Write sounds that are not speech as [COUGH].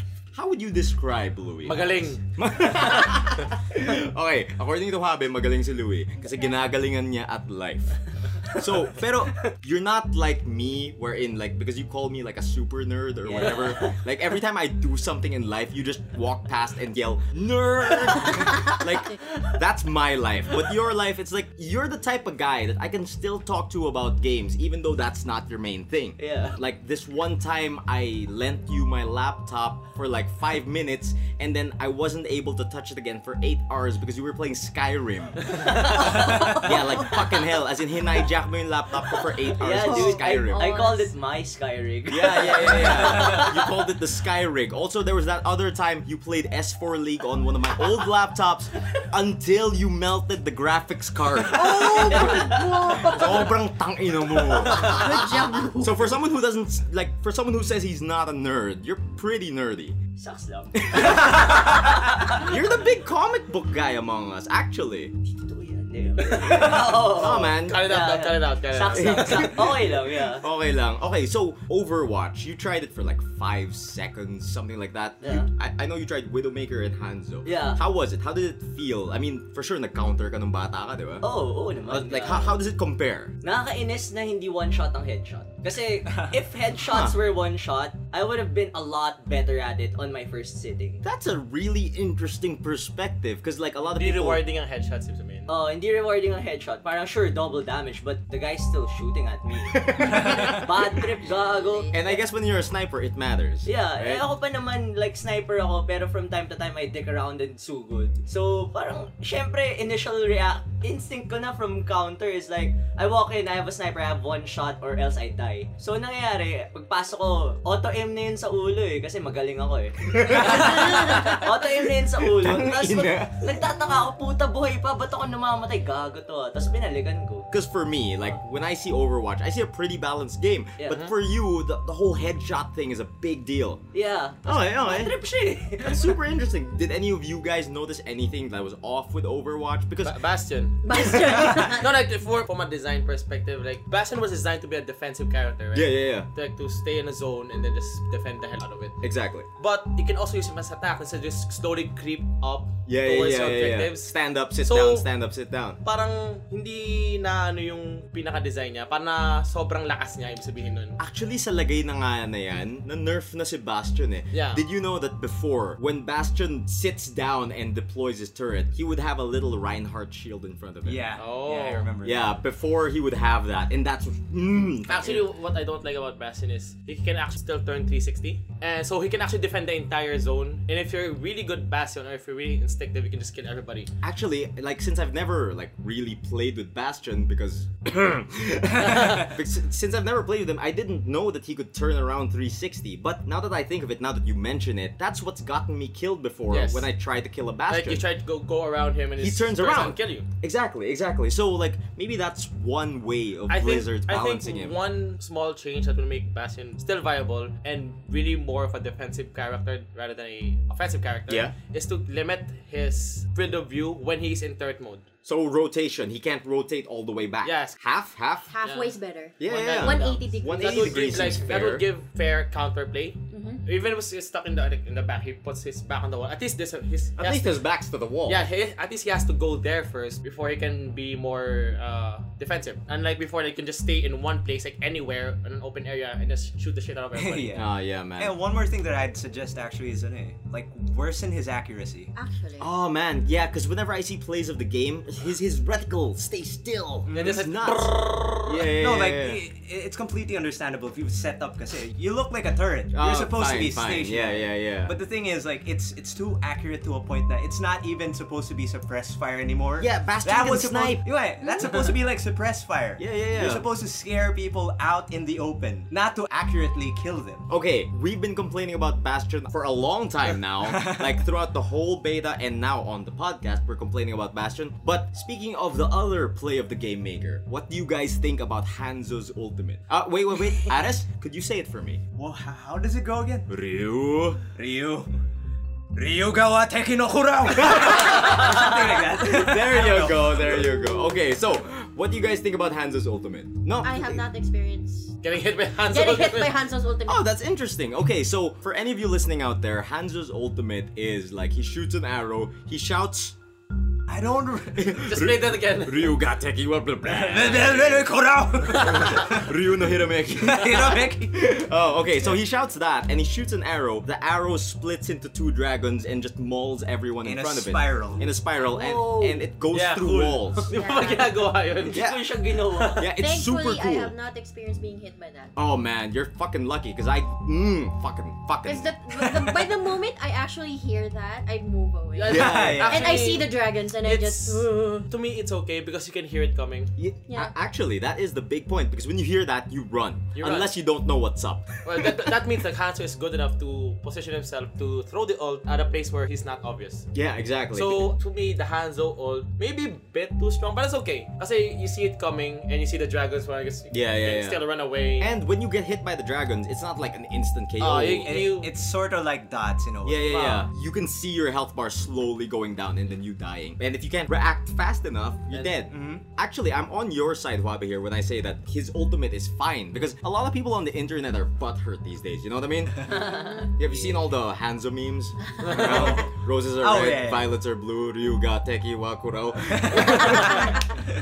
How would you describe Louis? Magaling. [LAUGHS] okay, according to Habe, magaling si Louis kasi ginagalingan niya at life. So, pero you're not like me wherein like because you call me like a super nerd or Yeah. whatever. Like every time I do something in life, you just walk past and yell, "Nerd!" [LAUGHS] like that's my life. But your life, it's like you're the type of guy that I can still talk to about games even though that's not your main thing. Yeah. [LAUGHS] [LAUGHS] Like this one time I lent you my laptop for like five minutes and then I wasn't able to touch it again for eight hours because you were playing Skyrim. [LAUGHS] yeah, like fucking hell. As in hinijack mo yung laptop ko for eight hours yeah, for dude, I, Skyrim. I called it my Skyrig. Yeah, yeah, yeah, yeah. you called it the Sky Rig. Also, there was that other time you played S4 League on one of my old laptops until you melted the graphics card. [LAUGHS] Oh my god! Sobrang tangina mo. Good job. So for someone who doesn't like, for someone who says he's not a nerd, you're pretty nerdy. [LAUGHS] Sucks lang. You're the big comic book guy among us, actually. Totoo yan, eh. Oo. [LAUGHS] Oh man. Cut it out, cut it out, cut it out. Sucks lang, [LAUGHS] sucks. Okay lang, yeah. Okay lang. Okay, so Overwatch, you tried it for like five seconds, something like that. You- Yeah. I, I know you tried Widowmaker and Hanzo. Yeah. How was it? How did it feel? I mean, for sure, nag-counter ka nung bata ka, di ba? Oo, oo But, Oh, naman. like, yeah. how, how does it compare? Nakakainis na hindi one shot ang headshot. [LAUGHS] Kasi if headshots Huh. were one shot, I would have been a lot better at it on my first sitting. That's a really interesting perspective, because like a lot of Hindi people. [LAUGHS] rewarding ang headshot seems to me. Oh, hindi rewarding ang headshot. Parang sure, double damage, but the guy's still shooting at [LAUGHS] me. Bad trip, gago. And I guess when you're a sniper, it matters. [LAUGHS] Yeah, eh right? ako pa naman, like, sniper ako, pero from time to time, I dick around and sugod. So, parang, syempre, initial react, instinct ko na from counter is like, I walk in, I have a sniper, I have one shot, or else I die. So, nangyayari, pagpasok ko, auto-aim na yun sa ulo eh, kasi magaling ako eh. [LAUGHS] auto-aim na yun sa ulo. Tapos, Tangina. nagtataka ako, puta buhay pa, ba't ako namamatay? Gago to ah. Tapos, binalikan ko. Because for me, like when I see Overwatch, I see a pretty balanced game. Yeah. But for you, the, the whole headshot thing is a big deal. Yeah. Okay, okay. Trip siya eh. That's super interesting. Did any of you guys notice anything that was off with Overwatch? Because Ba- Bastion. Bastion. [LAUGHS] no, like for from a design perspective, like Bastion was designed to be a defensive character, right? yeah, yeah, yeah, Like to stay in a zone and then just defend the hell out of it. exactly. But you can also use him as attack instead just slowly creep up Yeah, yeah, towards yeah, your yeah, yeah. objectives. Stand up, sit So- down. Stand up, sit down. Parang hindi na ano yung pinaka-design niya. Parang na sobrang lakas niya, ibig sabihin nun. Actually, sa lagay na nga na yan, na-nerf na si Bastion eh. Yeah. Did you know that before, when Bastion sits down and deploys his turret, he would have a little Reinhardt shield in front of him? Yeah. Oh. Yeah, I remember. Yeah, before he would have that. And that's... Mm, Actually, what I don't like about Bastion is he can actually still turn 360. And so he can actually defend the entire zone. And if you're a really good Bastion or if you're really instinctive, you can just kill everybody. actually like since i've never like really played with bastion [LAUGHS] because because since i've never played with him i didn't know that he could turn around 360 but now that i think of it now that you mention it that's what's gotten me killed before Yes. when i tried to kill a bastion Like you try to go go around him and he it's- turns out around and kill you. exactly exactly so like maybe that's one way of I think blizzard I balancing think him one small change that will make Bastion still viable and really more of a defensive character rather than a offensive character Yeah. is to limit his field of view when he's in third mode. so rotation he can't rotate all the way back Yes. half half [LAUGHS] Halfway's better. yeah, yeah, yeah. 180 degrees. 180 That would degrees give like seems that fair. would give fair counterplay. Mm-hmm. Even if he's stuck in the in the back, he puts his back on the wall. At least this his at least his back's to the wall Yeah, he, at least he has to go there first before he can be more uh, defensive. Unlike before, they can just stay in one place, like anywhere, in an open area, and just shoot the shit out of everybody. yeah. Ah, [LAUGHS] yeah man And one more thing that I'd suggest actually is, ano eh, like, worsen his accuracy. Actually. Oh man, yeah, because whenever I see plays of the game, his his reticle stays still. And It's just like, nuts. Yeah, yeah, No, yeah, like, yeah. i- i- it's completely understandable if you've set up, kasi you look like a turret. Oh, You're supposed fine, to be fine. Yeah, stationary. yeah, yeah. But the thing is, like, it's it's too accurate to a point that it's not even supposed to be suppressed fire anymore. Yeah, Bastion that can was supposed, snipe. Yeah, that's supposed to be like suppressed fire. Yeah, yeah, yeah. You're supposed to scare people out in the open, not to accurately kill them. okay, we've been complaining about Bastion for a long [LAUGHS] time now, like throughout the whole beta and now on the podcast, we're complaining about Bastion. But speaking of the other play of the game maker, what do you guys think about Hanzo's ultimate? Uh, wait, wait, [LAUGHS] wait, Ares, could you say it for me? Well, h- how does it go again? Ryu. Ryu. Ryugawa Teki no [LAUGHS] Kurao! Something like that. I There don't you know. go, there you go. Okay, so what do you guys think about Hanzo's ultimate? No, I have not experienced Getting hit by hands. getting [LAUGHS] hit by Hanzo's ultimate. Oh, that's interesting. Okay, so for any of you listening out there, Hanzo's ultimate is like he shoots an arrow, he shouts, I don't. re- Just play that again. [LAUGHS] Ryu ga teki wa [LAUGHS] blah blah. [LAUGHS] Kurao! Ryu no Hirameki. [LAUGHS] You know, Mickey? oh, okay, so he shouts that and he shoots an arrow. The arrow splits into two dragons and just mauls everyone in, In a front of it. spiral. In a spiral. Whoa. And, and it goes Yeah, through cool. walls. [LAUGHS] Di ba ba ginagawa yun? [LAUGHS] Yeah. Kung siya ginawa. Yeah, it's Thankfully, super cool. I have not experienced being hit by that. Oh man, you're fucking lucky because I. Mmm, fucking, fucking. Because the, the, by the moment I actually hear that, I move away. Yeah, yeah. and I see actually, the dragons and I just. it's- "Ugh." To me, it's okay because you can hear it coming. Ye- Yeah. a- actually, that is the big point because when you hear that, you run. You run. unless you don't know what's up. [LAUGHS] Well, that, that means the Hanzo is good enough to position himself to throw the ult at a place where he's not obvious. Yeah, exactly. So to me, the Hanzo ult maybe a bit too strong, but it's okay. Kasi you see it coming and you see the dragons when I guess Yeah, yeah, yeah. still run away. and when you get hit by the dragons, it's not like an instant KO. Oh, you- yeah, It- You- it's sort of like dots in a yeah, way. yeah. You can see your health bar slowly going down and then you dying. And if you can't react fast enough, you're And- dead. Mm-hmm. Actually, I'm on your side, Wabi, here when I say that his ultimate is fine because a lot of people on the internet are butthurt these days. You know what I [LAUGHS] mean? Have you seen all the Hanzo memes? Well, [LAUGHS] roses are Oh, red, yeah, yeah. violets are blue, Ryuga, Teki, [LAUGHS] Wakuro. [LAUGHS]